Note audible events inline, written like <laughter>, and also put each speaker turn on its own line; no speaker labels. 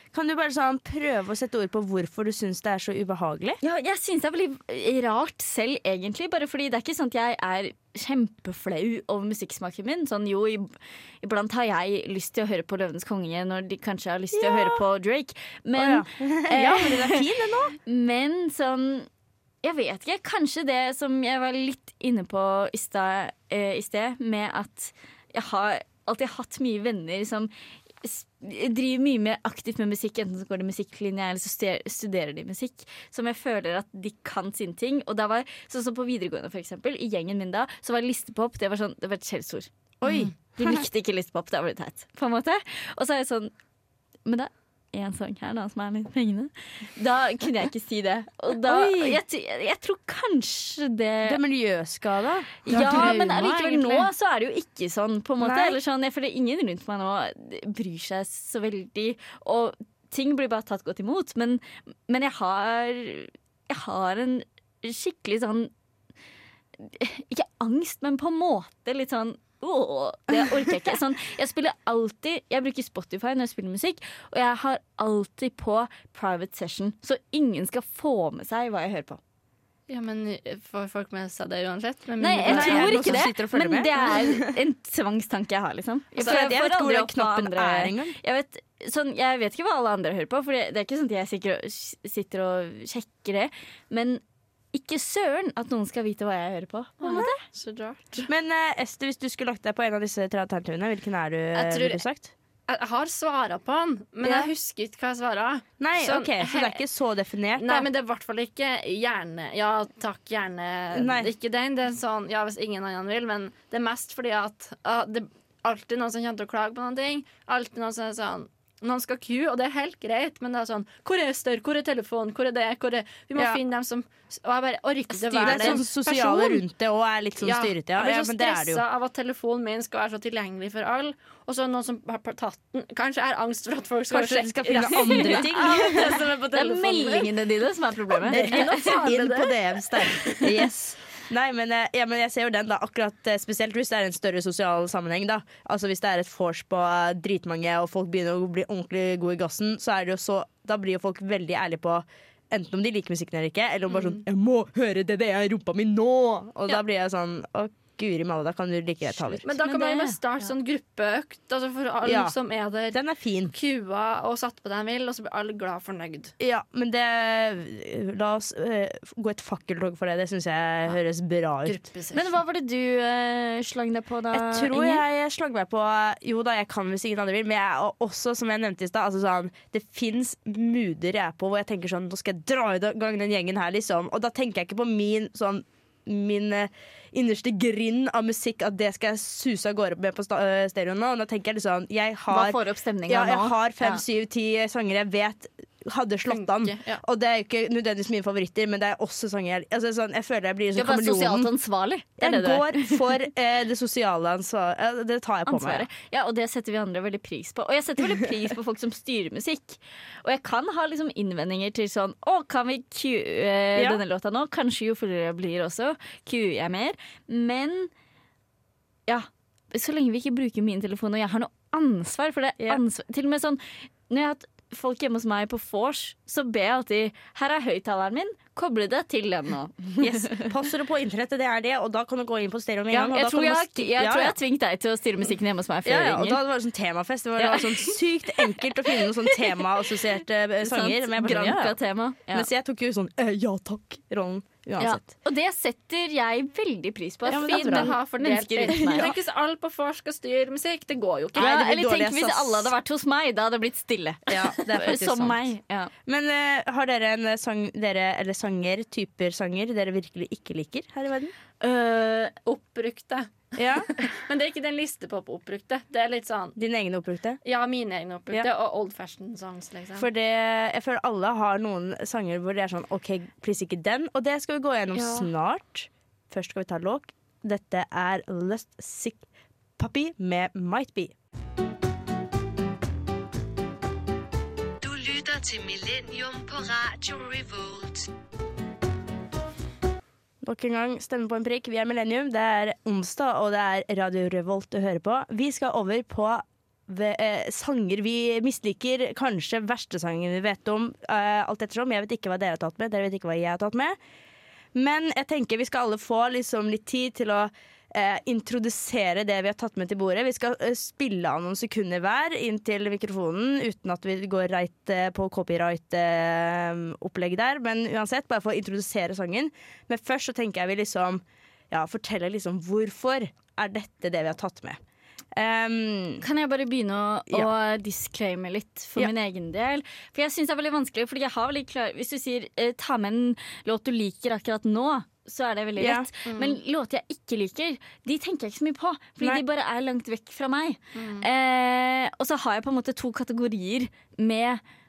Kan du bare sånn prøve å sette ord på hvorfor du syns det er så ubehagelig?
Ja, jeg syns det er veldig rart selv, egentlig. Bare fordi det er ikke sånn at jeg er kjempeflau over musikksmaken min. Sånn jo, iblant har jeg lyst til å høre på Løvenes konge når de kanskje har lyst til å høre på Drake. Men,
oh, ja, <laughs> men den er fin, den òg. <laughs>
men sånn Jeg vet ikke. Kanskje det som jeg var litt inne på i eh, i sted, med at jeg har alltid hatt mye venner som driver mye mer aktivt med musikk, enten så går de musikklinje eller så studerer de musikk. Som jeg føler at de kan sine ting. Og da var, sånn som på videregående, for eksempel, i gjengen min da, så var listepop det var sånn, det var et skjellsord.
Oi.
de likte ikke listepop, da var det teit. På en måte. Og så er jeg sånn Men det er én sang her da som er litt pengene. Da kunne jeg ikke si det. Og da,
Oi.
jeg, jeg tror kanskje det
Det er miljøskada.
Ja,
trauma,
men allikevel nå så er det jo ikke sånn. på en måte
Nei.
Eller sånn, Jeg føler ingen rundt meg nå bryr seg så veldig. Og ting blir bare tatt godt imot. Men, men jeg har Jeg har en skikkelig sånn Ikke angst, men på en måte litt sånn Det orker jeg ikke. Sånn, jeg spiller alltid Jeg bruker Spotify når jeg spiller musikk, og jeg har alltid på private session, så ingen skal få med seg hva jeg hører på.
Ja, men får folk med seg det uansett? Men
Nei, jeg tror ikke det, men
med?
det er en tvangstanke jeg har, liksom.
For <laughs>
For
jeg vet ikke
aldri opp hva andre-
er engang.
Jeg vet, sånn, jeg vet ikke hva alle andre hører på, for det det er ikke sånn at jeg sitter og, sitter og sjekker det. Men ikke søren at noen skal vite hva jeg hører på. på en måte.
Så rart.
Men uh, Ester, hvis du skulle lagt deg på en av disse tre alternativene, hvilken er du?
Jeg tror-
du sagt?
Jeg jeg har svara på den, men
Ja.
jeg husker ikke hva jeg svara.
Nei,
Sånn,
ok, Så det er ikke så definert?
Nei,
da.
men det er i hvert fall ikke gjerne Ja takk, gjerne
Nei.
ikke den. Det er sånn, ja, hvis ingen annen vil, men det er mest fordi at uh, det er alltid noen som kommer til å klage på noen ting. Alltid noen som er sånn noen skal queue, og det er helt greit, men det er sånn Hvor er Ester? Hvor er telefonen? Hvor er det? Hvor er Vi må
Ja.
finne dem som Og jeg bare orker ikke
det
være
er
den
sånn sosiale rundt det og er litt sånn styrete. Ja.
Jeg blir så
men det er det jo.
stressa av at telefonen min skal være så tilgjengelig for alle. Og så noen som har tatt den. Kanskje er angst for at folk skal
Kanskje skal finne andre <laughs> ting.
Det som er på
Det er meldingene dine som er problemet.
Inn på DMs der. Yes. Nei, men, eh, ja, men jeg ser jo den, da. Akkurat eh, Spesielt hvis det er en større sosial sammenheng. da Altså Hvis det er et vors på eh, dritmange, og folk begynner å bli ordentlig gode i gassen, så er det jo så Da blir jo folk veldig ærlige på Enten om de liker musikken eller ikke, eller om bare sånn 'Jeg må høre det det er i rumpa mi nå!' Og da blir jeg sånn OK, Guri malla, da kan du like greit ta over.
Men da
Men
kan man jo
det-
starte sånn gruppeøkt altså for alle
Ja.
som er der.
Den er fin.
Kua og satt på det han vil, og så blir alle glad og fornøyd.
Ja, men det La oss uh, gå et fakkeltog for det. Det syns jeg høres bra ut.
Men hva var det du uh, slang deg på da?
Jeg tror
Inger?
jeg slang meg på Jo da, jeg kan hvis ingen andre vil, men jeg er også, som jeg nevnte i stad, altså sånn, det fins mooder jeg er på hvor jeg tenker sånn Nå skal jeg dra i gang den gjengen her, liksom. Og da tenker jeg ikke på min sånn Min eh, innerste grind av musikk, at det skal jeg suse av gårde med på eh, stereoen nå. Og da tenker jeg liksom Jeg
Hva
har,
får opp stemninga
ja, jeg
nå?
har fem, syv, ti sanger jeg vet hadde slått an.
Ja.
Og det er ikke nødvendigvis mine favoritter, men det er også sanger altså, sånn, Jeg føler jeg blir sånn
bare sosialt ansvarlig. Det
Jeg
det du er.
går for eh, det sosiale ansvaret. Det tar jeg på meg.
ansvaret. Ja, og det setter vi andre veldig pris på. Og jeg setter veldig pris på folk som styrer musikk. Og jeg kan ha liksom innvendinger til sånn Å, kan vi cue eh,
Ja.
denne låta nå? Kanskje jo fullere jeg blir også. Cuer jeg mer. Men ja, så lenge vi ikke bruker min telefon, og jeg har noe ansvar for det.
Ja.
Ansvar. Til og med sånn Når jeg har hatt folk hjemme hos meg på vors, så ber jeg alltid Her er høyttaleren min, koble det til den nå. <laughs>
Yes. Du på internettet, det er det, og da kan du gå inn på stereo med en
Ja,
gang.
jeg, tror jeg, jeg
ja,
tror jeg
ja.
har tvingt deg til å styre musikken hjemme hos meg før,
ja, ja, og da var det sånn temafest. Det var
Ja.
sånn sykt enkelt å finne noen sånn temaassosierte eh, <laughs> sanger. Sånn, ja, ja.
Granca-tema. Ja.
Mens jeg tok jo sånn eh, ja takk-rollen
Ja. Og det setter jeg veldig pris på. At
fint
fine
å ha fordelt
rundt meg.
Tenk hvis alt på vors skal styre musikk. Det går jo ikke.
Nei,
Ja,
det blir
eller tenk hvis alle hadde vært hos meg. Da hadde det blitt stille.
Ja, det er
Som
sant.
meg. Ja.
Men uh, har dere en eh, sang, dere, eller sanger, typer sanger, dere virkelig ikke liker her i verden?
Øh, oppbrukte.
Ja, <laughs>
Men det er ikke den listepop-oppbrukte. Det er litt sånn
Dine egne oppbrukte?
Ja, mine egne oppbrukte og old fashion songs, liksom.
For det, jeg føler alle har noen sanger hvor det er sånn OK, please ikke den. Og det skal vi gå gjennom
Ja.
snart. Først skal vi ta låk. Dette er Lust Sick Puppy med Might Be.
Du lytter til Millennium på Radio Revolt.
Nok en gang stemme på en prikk. Vi er Millennium. Det er onsdag, og det er Radio Revolt du hører på. Vi skal over på ved, eh, sanger vi misliker. Kanskje verste sangen vi vet om. Eh, alt ettersom. Jeg vet ikke hva dere har tatt med. Dere vet ikke hva jeg har tatt med. Men jeg tenker vi skal alle få liksom litt tid til å eh, introdusere det vi har tatt med til bordet. Vi skal eh, spille av noen sekunder hver inn til mikrofonen uten at vi går reit eh, på copyright-opplegg der. Men uansett, bare for å introdusere sangen. Men først så tenker jeg vi liksom ja, forteller liksom hvorfor er dette det vi har tatt med. Um,
Kan jeg bare begynne å,
Ja.
å disclaime litt for
Ja.
min egen del? For jeg syns det er veldig vanskelig. Fordi jeg har veldig klar Hvis du sier eh, ta med en låt du liker akkurat nå, så er det veldig
Ja.
lett. Men låter jeg ikke liker, de tenker jeg ikke så mye på. Fordi
Nei.
de bare er langt vekk fra meg. Eh, og så har jeg på en måte to kategorier med